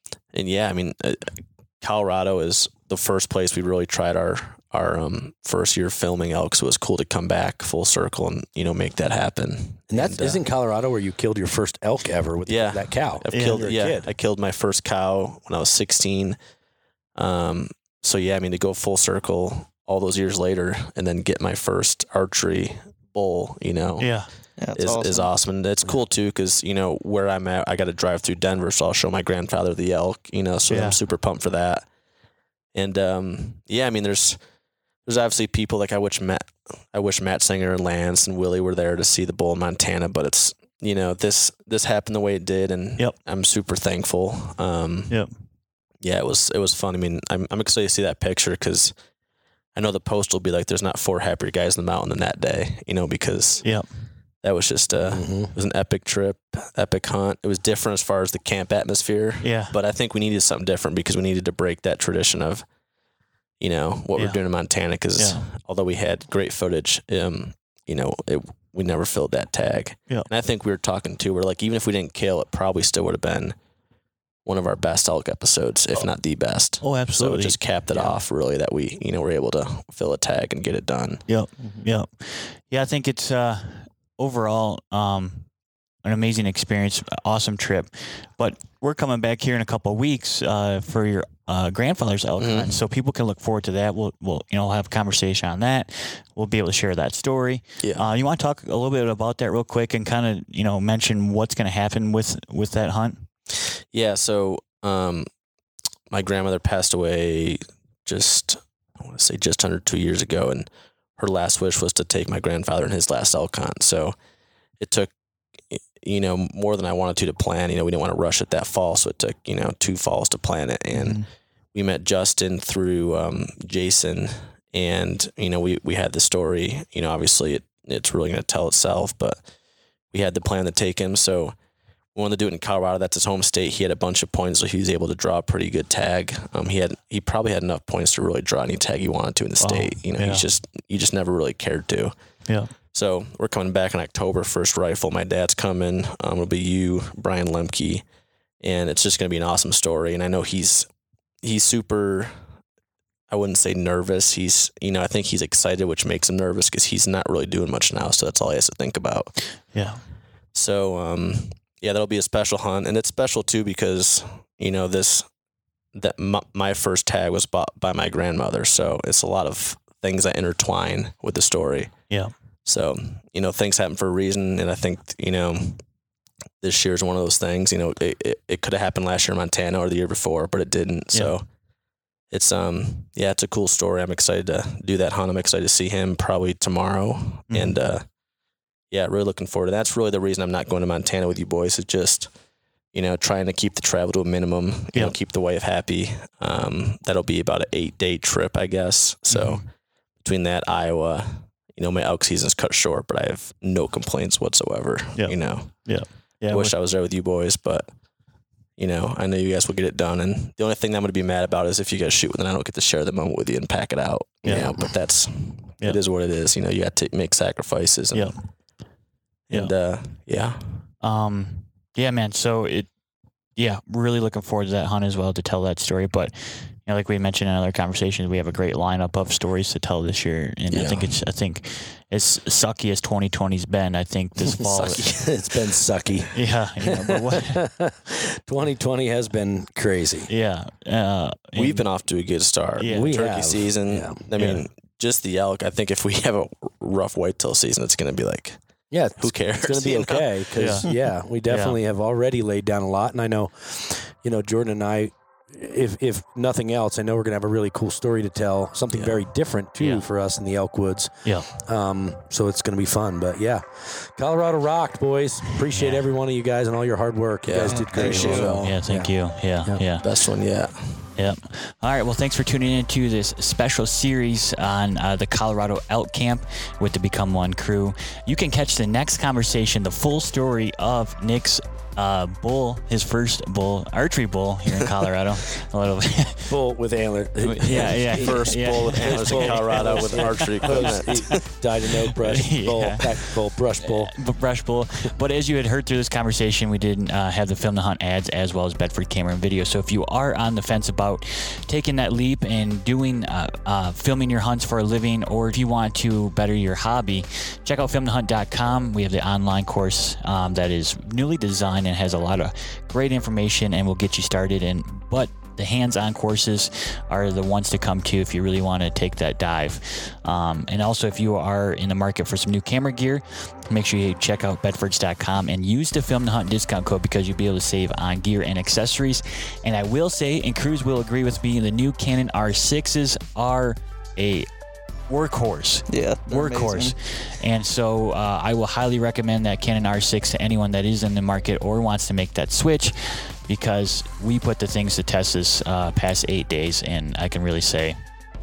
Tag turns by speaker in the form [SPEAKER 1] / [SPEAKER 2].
[SPEAKER 1] and yeah i mean uh, colorado is the first place we really tried our our um, first year filming elk, so it was cool to come back full circle and you know make that happen.
[SPEAKER 2] And that's
[SPEAKER 1] uh,
[SPEAKER 2] isn't Colorado where you killed your first elk ever with
[SPEAKER 1] Yeah.
[SPEAKER 2] that cow.
[SPEAKER 1] I've
[SPEAKER 2] when you
[SPEAKER 1] killed
[SPEAKER 2] were a
[SPEAKER 1] yeah,
[SPEAKER 2] kid.
[SPEAKER 1] I killed my first cow when I was 16. Um, so yeah, I mean to go full circle all those years later and then get my first archery bull, you know,
[SPEAKER 3] Yeah.
[SPEAKER 4] Yeah, it's
[SPEAKER 1] is,
[SPEAKER 4] awesome.
[SPEAKER 1] is awesome. And it's cool too because you know where I'm at, I got to drive through Denver, so I'll show my grandfather the elk, you know. So
[SPEAKER 3] Yeah.
[SPEAKER 1] I'm super pumped for that. And um, yeah, I mean, there's there's obviously people like I wish Matt, I wish Matt Singer and Lance and Willie were there to see the bull in Montana, but it's you know this this happened the way it did, and
[SPEAKER 3] Yep.
[SPEAKER 1] I'm super thankful. Um,
[SPEAKER 3] Yep.
[SPEAKER 1] Yeah, it was it was fun. I mean, I'm I'm excited to see that picture because. I know the post will be like, "There's not four happier guys in the mountain than that day," you know, because
[SPEAKER 3] Yep.
[SPEAKER 1] that was just uh,
[SPEAKER 3] Mm-hmm.
[SPEAKER 2] Mhm.
[SPEAKER 1] it was an epic trip, epic hunt. It was different as far as the camp atmosphere,
[SPEAKER 3] Yeah.
[SPEAKER 1] but I think we needed something different because we needed to break that tradition of, you know, what
[SPEAKER 3] Yeah.
[SPEAKER 1] we're doing in Montana. Because
[SPEAKER 3] Yeah.
[SPEAKER 1] although we had great footage, um, you know, it, we never filled that tag.
[SPEAKER 3] Yeah.
[SPEAKER 1] And I think we were talking too. We're like, even if we didn't kill, it probably still would have been one of our best elk episodes, if not the best.
[SPEAKER 3] Oh,
[SPEAKER 1] So
[SPEAKER 3] absolutely.
[SPEAKER 1] it just capped it
[SPEAKER 3] Yeah.
[SPEAKER 1] off, really, that we you know were able to fill a tag and get it done. Mm-hmm.
[SPEAKER 3] Yeah. Yeah, I think it's uh, overall um, an amazing experience, awesome trip. But we're coming back here in a couple of weeks uh, for your uh, grandfather's elk
[SPEAKER 1] Mhm.
[SPEAKER 3] hunt, so people can look forward to that. We'll, we'll you know have a conversation on that. We'll be able to share that story.
[SPEAKER 1] Yeah.
[SPEAKER 3] Uh, you want to talk a little bit about that real quick and kind of you know mention what's going to happen with with that hunt?
[SPEAKER 1] Yeah, so um, my grandmother passed away just I want to say just under two years ago, and her last wish was to take my grandfather and his last elk hunt. So it took y- you know more than I wanted to to plan. You know, we didn't want to rush it that fall, so it took you know two falls to plan it, and we met Justin through um, Jason, and you know we we had the story. You know, obviously it it's really going to tell itself, but we had the plan to take him. So we wanted to do it in Colorado. That's his home state. He had a bunch of points, so he was able to draw a pretty good tag. Um, he had he probably had enough points to really draw any tag he wanted to in the
[SPEAKER 3] Wow.
[SPEAKER 1] state. You know,
[SPEAKER 3] Yeah.
[SPEAKER 1] he's just you just never really cared to.
[SPEAKER 3] Yeah.
[SPEAKER 1] So we're coming back in October, first rifle. My dad's coming. Um, it'll be you, Brian Lemke, and it's just going to be an awesome story. And I know he's he's super. I wouldn't say nervous. He's you know I think he's excited, which makes him nervous because he's not really doing much now. So that's all he has to think about.
[SPEAKER 3] Yeah.
[SPEAKER 1] So um, yeah, that'll be a special hunt, and it's special too because you know this that my, my first tag was bought by my grandmother, so it's a lot of things that intertwine with the story.
[SPEAKER 3] Yeah.
[SPEAKER 1] So you know things happen for a reason, and I think you know this year is one of those things. You know it it, it could have happened last year in Montana or the year before, but it didn't. So. It's um yeah, it's a cool story. I'm excited to do that hunt. I'm excited to see him probably tomorrow,
[SPEAKER 3] Mhm.
[SPEAKER 1] and uh, yeah, really looking forward to that. That's really the reason I'm not going to Montana with you boys. It's just, you know, trying to keep the travel to a minimum, you know,
[SPEAKER 3] Yeah.
[SPEAKER 1] keep the wife happy. Um, that'll be about an eight day trip, I guess.
[SPEAKER 3] Mm-hmm.
[SPEAKER 1] So between that, Iowa, you know, my elk season's cut short, but I have no complaints whatsoever.
[SPEAKER 3] Yeah.
[SPEAKER 1] You know,
[SPEAKER 3] Yeah.
[SPEAKER 1] I wish I was there with you boys, but you know, I know you guys will get it done. And the only thing that I'm going to be mad about is if you guys shoot, then I don't get to share the moment with you and pack it out. You
[SPEAKER 3] Yeah.
[SPEAKER 1] know, but that's,
[SPEAKER 3] Yeah.
[SPEAKER 1] it is what it is. You know, you got to make sacrifices. And,
[SPEAKER 3] Yeah. Yeah.
[SPEAKER 1] And, uh, yeah.
[SPEAKER 3] Um, yeah, man. So it, yeah, really looking forward to that hunt as well to tell that story. But you know, like we mentioned in other conversations, we have a great lineup of stories to tell this year, and I
[SPEAKER 1] Yeah.
[SPEAKER 3] think it's, I think, as sucky as 2020's been, I think this fall,
[SPEAKER 2] Sucky. it's been sucky.
[SPEAKER 3] yeah, you know, but what,
[SPEAKER 2] 2020 has been crazy.
[SPEAKER 3] yeah, uh, and-
[SPEAKER 1] We've been off to a good start.
[SPEAKER 3] Yeah.
[SPEAKER 2] We
[SPEAKER 1] turkey
[SPEAKER 2] have.
[SPEAKER 1] season.
[SPEAKER 2] Yeah.
[SPEAKER 1] I mean, just the elk. I think if we have a rough whitetail season, it's going to be like
[SPEAKER 2] Yeah,
[SPEAKER 1] Who cares?
[SPEAKER 2] It's going to be
[SPEAKER 1] you know?
[SPEAKER 2] okay because yeah. we definitely have already laid down a lot, and I know, you know, Jordan and I, if if nothing else, I know we're going to have a really cool story to tell, something
[SPEAKER 3] Yeah.
[SPEAKER 2] very different too
[SPEAKER 3] Yeah.
[SPEAKER 2] for us in the Elk Woods.
[SPEAKER 3] Yeah.
[SPEAKER 2] Um, so it's going to be fun, but yeah, Colorado rocked, boys. Appreciate every one of you guys and all your hard work. You
[SPEAKER 1] Yeah.
[SPEAKER 2] guys did great.
[SPEAKER 1] Appreciate it all.
[SPEAKER 3] Yeah, thank you. Yeah, yeah,
[SPEAKER 2] Yeah.
[SPEAKER 1] Best one yet.
[SPEAKER 3] Yep. All right. Well, thanks for tuning into this special series on uh, the Colorado Elk Camp with the Become One crew. You can catch the next conversation, the full story of Nick's uh, bull, his first bull, archery bull here in Colorado. a little bit.
[SPEAKER 2] Bull with antler.
[SPEAKER 3] Yeah, yeah.
[SPEAKER 1] First
[SPEAKER 3] yeah.
[SPEAKER 1] bull in antlers in Colorado with archery equipment.
[SPEAKER 2] Died an oak brush
[SPEAKER 3] Yeah.
[SPEAKER 2] bull, pack bull, brush bull.
[SPEAKER 3] B- brush bull. But as you had heard through this conversation, we did uh, have the film the hunt ads as well as Bedford camera and video. So if you are on the fence about taking that leap and doing uh, uh, filming your hunts for a living, or if you want to better your hobby, check out filmthehunt.com. We have the online course um, that is newly designed and has a lot of great information and will get you started. And but the hands-on courses are the ones to come to if you really want to take that dive um, and also if you are in the market for some new camera gear make sure you check out bedfords.com and use the film the hunt discount code because you'll be able to save on gear and accessories and i will say and crews will agree with me the new canon r6s are a workhorse
[SPEAKER 1] Yeah.
[SPEAKER 3] workhorse. And so uh, I will highly recommend that Canon R6 to anyone that is in the market or wants to make that switch because we put the things to test this uh, past eight days, and I can really say